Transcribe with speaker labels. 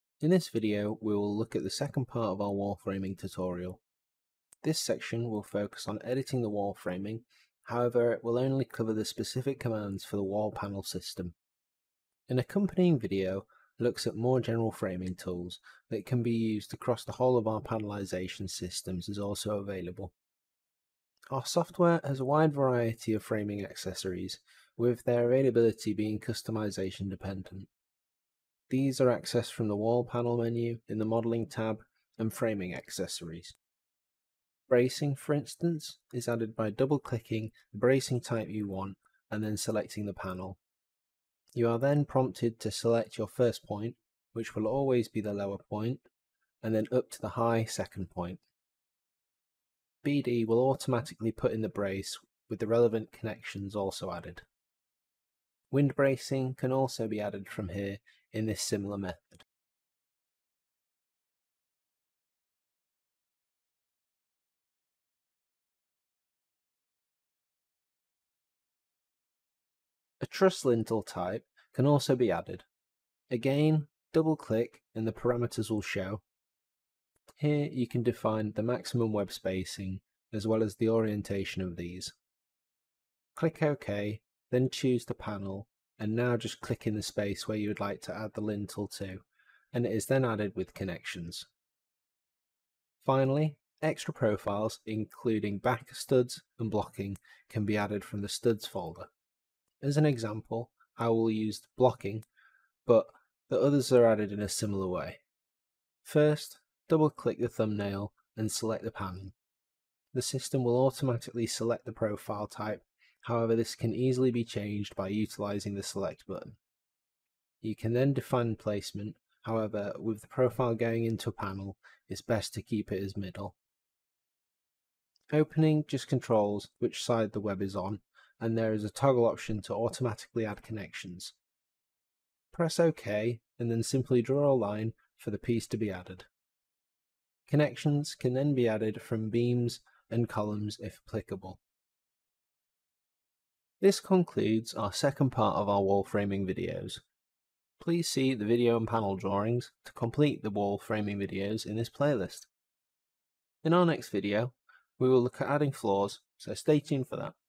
Speaker 1: In this video, we will look at the second part of our wall framing tutorial. This section will focus on editing the wall framing, however it will only cover the specific commands for the wall panel system. An accompanying video looks at more general framing tools that can be used across the whole of our panelization systems is also available. Our software has a wide variety of framing accessories, with their availability being customization dependent. These are accessed from the wall panel menu in the modeling tab and framing accessories. Bracing, for instance, is added by double clicking the bracing type you want and then selecting the panel. You are then prompted to select your first point, which will always be the lower point, and then up to the high second point. BD will automatically put in the brace with the relevant connections also added. Wind bracing can also be added from here in this similar method. A truss lintel type can also be added. Again, double click and the parameters will show. Here you can define the maximum web spacing as well as the orientation of these. Click OK, then choose the panel and now just click in the space where you would like to add the lintel to and it is then added with connections. Finally, extra profiles including back studs and blocking can be added from the studs folder. As an example, I will use blocking, but the others are added in a similar way. First, double click the thumbnail and select the panel. The system will automatically select the profile type, however this can easily be changed by utilizing the select button. You can then define placement, however with the profile going into a panel, it's best to keep it as middle. Opening just controls which side the web is on, and there is a toggle option to automatically add connections. Press OK and then simply draw a line for the piece to be added. Connections can then be added from beams and columns if applicable. This concludes our second part of our wall framing videos. Please see the video and panel drawings to complete the wall framing videos in this playlist. In our next video, we will look at adding floors, so stay tuned for that.